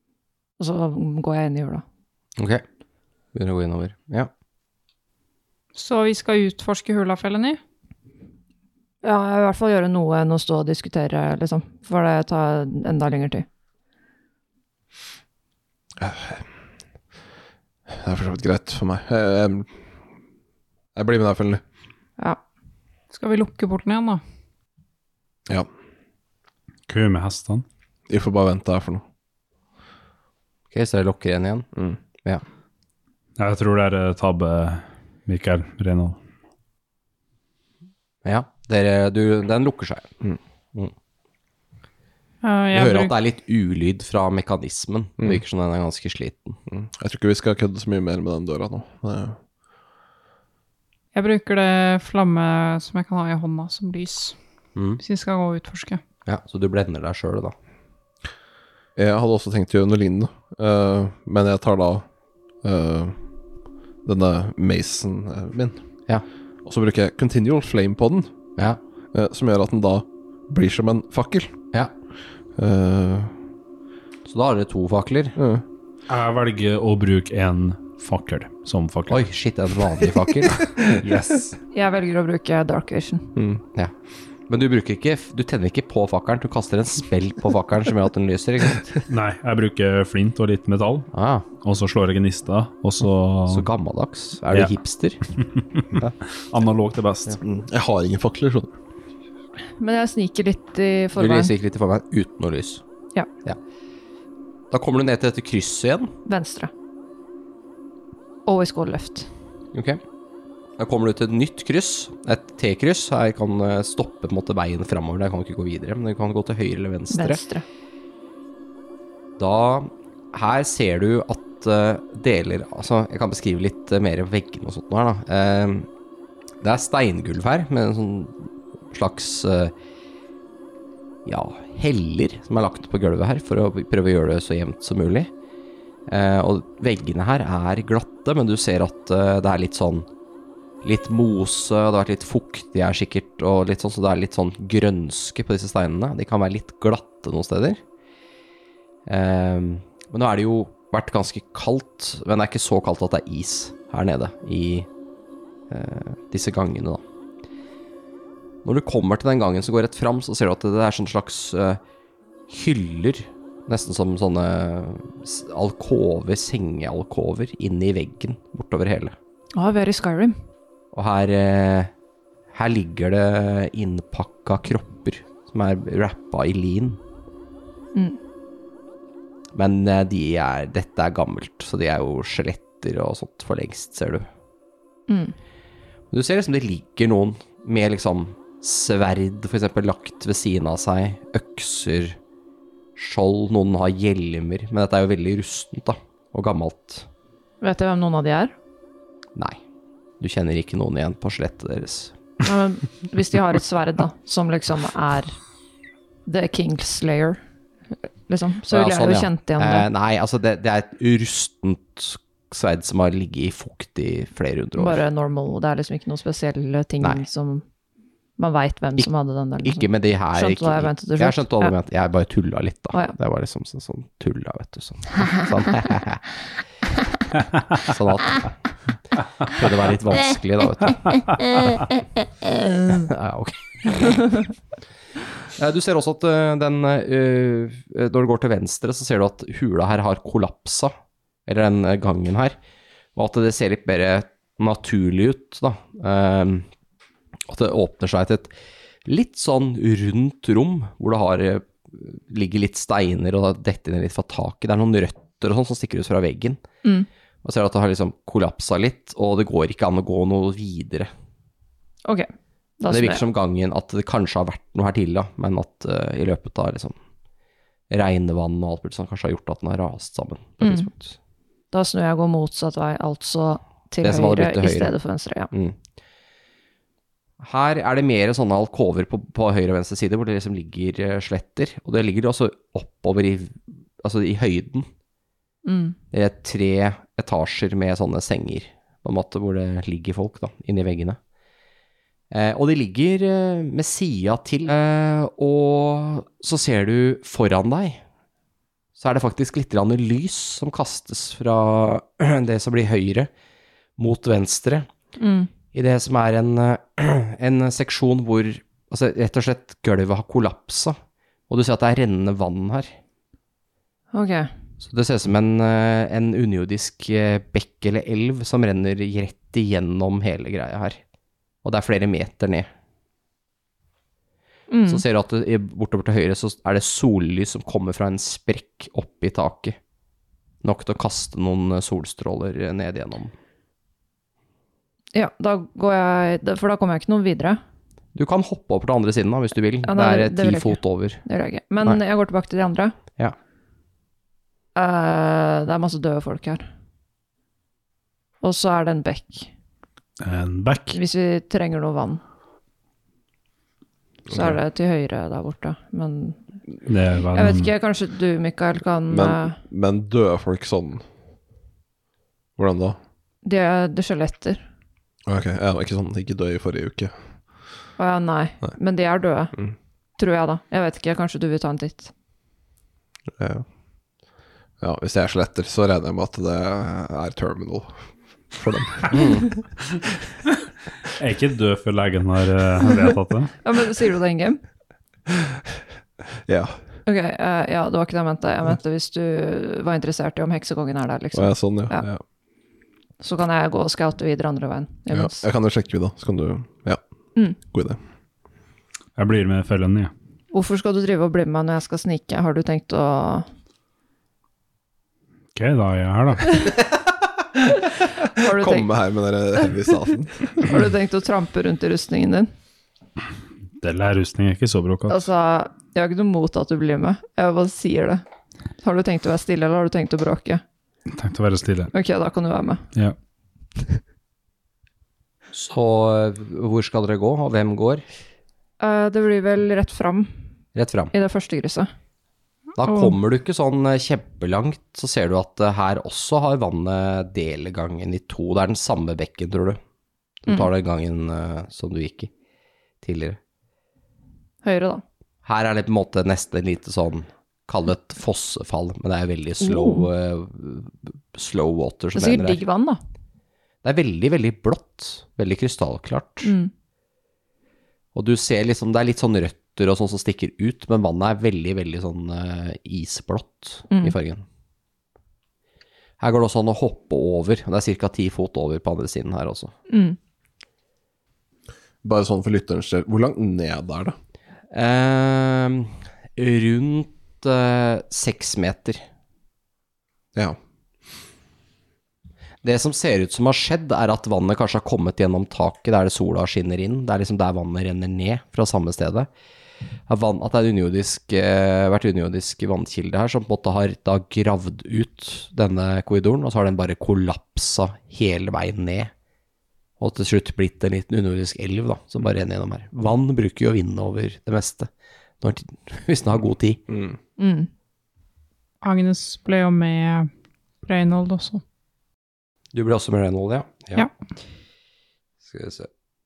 Og så går jeg inn i hula. Ok. Begynner å gå innover. Ja. Så vi skal utforske hulafellen i. Ja, jeg vil i hvert fall gjøre noe enn å stå og diskutere, liksom. For det tar enda lengre tid. Det er for så vidt greit for meg. Jeg, jeg, jeg blir med deg, Følgelig. Ja. Skal vi lukke porten igjen, da? Ja. Hva gjør vi med hestene? Vi får bare vente her for noe. Ok, så jeg lukker igjen igjen. Jeg tror det er eh, tabbe, Mikael Reynold. Ja. Dere, du, den lukker seg. Eh, Vi jeg hører at bruk- det er litt ulyd fra mekanismen. Det virker som den er ganske sliten. Mm. Jeg tror ikke vi skal kødde så mye mer med den døra nå. Det- Jeg bruker det flamme som jeg kan ha i hånda som lys, Mm. hvis vi skal gå og utforske. Ja, så du blender deg sjøl, da. Jeg hadde også tenkt å gjøre noe lignende, eh, men jeg tar da eh, denne macen eh, min. Ja. Og så bruker jeg continual flame på den, Ja. eh, som gjør at den da blir som en fakkel. ja. Eh, Så da har dere to fakler. eh. Jeg velger å bruke en fakkel som fakkel. Oi, shit, en vanlig fakkel. yes. Jeg velger å bruke dark vision. Ja. Men du bruker ikke Du tenner ikke på fakkelen, du kaster en spell på fakkelen som gjør at den lyser, ikke sant? Nei, jeg bruker flint og litt metall, Ah, og så slår jeg gnister, og så så gammeldags. Er du Ja. hipster? analogt er best. Mm, Jeg har ingen fakler, skjønner du. Men jeg sniker litt i Du forveien. lyser ikke litt for meg uten noe lys. Ja. Da kommer du ned til dette krysset igjen. Venstre. Always go left. Ok. Da kommer du til et nytt kryss. Et T-kryss. Her kan eh, stoppe på en måte veien framover. Der kan du ikke gå videre, men du kan gå til høyre eller venstre. Venstre. Da Her ser du at eh, deler Altså, jeg kan beskrive litt eh, mer veggene og sånt nå her, da. Eh, det er steingulv her, med en sånn slags eh, Ja, heller som er lagt på gulvet her, for å prøve å gjøre det så jevnt som mulig. Eh, og veggene her er glatte, men du ser at eh, det er litt sånn litt mose, og det har vært litt fuktig her sikkert, og litt sånn, så det er litt sånn grønske på disse steinene. De kan være litt glatte noen steder. Ehm, men nå er det jo vært ganske kaldt, men det er ikke så kaldt at det er is her nede i eh, disse gangene, da. Når du kommer til den gangen som går rett fram, så ser du at det er sånn slags eh, hyller, nesten som sånne s- alkover, sengealkover, inni veggen bortover hele. Ja, vi er i Skyrim. Og her, eh, her ligger det innpakka kropper som er rappa i lin. Mm. Men eh, de er, dette er gammelt, så de er jo skjeletter og sånt for lengst, ser du. Mm. Men Du ser liksom det ligger noen med liksom sverd for eksempel lagt ved siden av seg, økser, skjold, noen har hjelmer, men dette er jo veldig rustent da, og gammelt. Vet jeg hvem noen av de er? Nei, du kjenner ikke noen igjen på skjelettet deres. Ja, men hvis de har et sverd, da, som liksom er The Kingslayer, liksom, så Ja, ville jeg jo sånn, ja. kjent igjen Eh, det. nei, altså det, det er et rustent sverd som har ligget i fukt i flere hundre år. Bare normal. Det er liksom ikke noen spesielle ting Nei. som Man veit hvem som hadde den der. Liksom. Ikke med de her. Skjønte ikke, hva jeg mente til Jeg slutt. skjønte hva du Ja. mente. Jeg bare tulla litt, da. Å, ja. Det var liksom sånn, sånn tulla, vet du. Sånn. Sånn, sånn at Prøvde å være litt vanskelig, da, vet du. ja, ok. Eh, Du ser også at eh, den eh, eh, Når du går til venstre, så ser du at hula her har kollapsa. Eller den eh, gangen her. Og at det ser litt mer naturlig ut, da. Eh, at det åpner seg til et litt sånn rundt rom, hvor det har, eh, ligger litt steiner og det detter ned litt fra taket. Det er noen røtter og sånn som stikker ut fra veggen. Mm. Og ser at det har liksom kollapsa litt, og det går ikke an å gå noe videre. Ok, da det snur virker jeg. som gangen at det kanskje har vært noe her tidligere, men at eh, i løpet av liksom regnevann og alt mulig sånn kanskje har gjort at den har rast sammen. på et Mm. tidspunkt. Da snur jeg og går motsatt vei, altså til Det som hadde høyre, blitt til i høyre. stedet for venstre. Ja. Mm. Her er det mer sånne alkover på, på høyre og venstre side, hvor det liksom ligger eh, sletter. Og det ligger også oppover i, altså i høyden. Mm. Det er tre etasjer med sånne senger, på en måte, hvor det ligger folk da, inni veggene. Eh, og de ligger eh, med sida til, eh, og så ser du foran deg, så er det faktisk litt grann lys som kastes fra det som blir høyre mot venstre, Mm. i det som er en, eh, en seksjon hvor altså, rett og slett gulvet har kollapsa, og du ser at det er rennende vann her. Ok. Så det ser ut som en, eh, en underjordisk eh, bekk eller elv som renner rett igjennom hele greia her. Og det er flere meter ned. Mm. Så ser du at det, i- bortover til høyre så er det sollys som kommer fra en sprekk oppi taket. Nok til å kaste noen eh, solstråler eh, ned igjennom. Ja, da går jeg da- For da kommer jeg ikke noe videre. Du kan hoppe opp til andre siden da, hvis du vil. Ja, det er eh, nei, det ti vil jeg ikke. fot over. Det gjør jeg ikke. Men Nei. jeg går tilbake til de andre. Ja. Eh, det er masse døde folk her. Og så er det en bekk. En back. Hvis vi trenger noe vann. Så er det til høyre der borte. Men Det er vel jeg vet ikke, kanskje du, Mikael, kan Men- eh, Men døde folk sånn Hvordan da? De er de er skjeletter. Ok, ja, Ikke sånn ikke død i forrige uke. Å ja, nei. Nei. Men de er døde. Mm. Tror jeg, da. Jeg vet ikke, kanskje du vil ta en titt. Ja, ja. ja, hvis det er skjeletter, så regner jeg med at det er terminal for dem. Jeg er ikke død før legen har eh, vedtatt det. Ja, men Sier du det in game? Ja, Ok, eh, ja, det var ikke det jeg mente. Jeg mente hvis du var interessert i om heksekongen er der, og jeg liksom. er sånn, ja. Ja. ja. Så kan jeg gå og scoute videre andre veien. ja. imens. Jeg kan jo sjekke, da. Så kan du Ja, Mm. god idé. Jeg blir med følgen, jeg. Hvorfor skal du drive og bli med meg når jeg skal snike? Har du tenkt å Ok, da er jeg her, da. Har du tenkt, Komme her med den heavy staten. har du tenkt å trampe rundt i rustningen din? Del av rustning er ikke så brokat. Altså, jeg har ikke noe mot at du blir med, jeg bare sier det. Har du tenkt å være stille, eller har du tenkt å bråke? Tenkte å være stille. Ok, da kan du være med. Ja. Så eh, hvor skal dere gå, og hvem går? Eh, det blir vel rett fram Rett fram. i det første griset. Da Åh. kommer du ikke sånn eh, kjempelangt, så ser du at eh, her også har vannet delegangen i to. Det er den samme bekken, tror du. Du tar Mhm. den gangen eh, som du gikk i tidligere. Høyre, da. Her er det på en måte nesten et lite sånn Kall det et fossefall, men det er veldig slow, eh, slow water. Det Som er sikkert det, digg vann, da. det er veldig, veldig blått. Veldig krystallklart. Mm. Og du ser liksom, det er litt sånn røtter og sånn som stikker ut, men vannet er veldig, veldig sånn eh, isblått i fargen. Her går det også an å hoppe over. Det er ca. ti fot over på andre siden her også. Bare sånn for lytterens del. Hvor langt ned er det? Eh, rundt eh, seks meter. Ja. Det som ser ut som har skjedd, er at vannet kanskje har kommet gjennom taket der det sola skinner inn. Det er liksom der vannet renner ned fra samme stedet. At vann- at det har unijordisk, eh, vært unijordisk vannkilde her som på en måte har da gravd ut denne korridoren, og så har den bare kollapsa hele veien ned. Og til slutt blitt en liten unijordisk elv da, som bare renner gjennom her. Vann bruker jo å vinne over det meste, når, hvis den har god tid. Mm. Mm. Agnes ble jo med Reynold også. Du ble også med Reynold, ja? Ja. Skal vi se.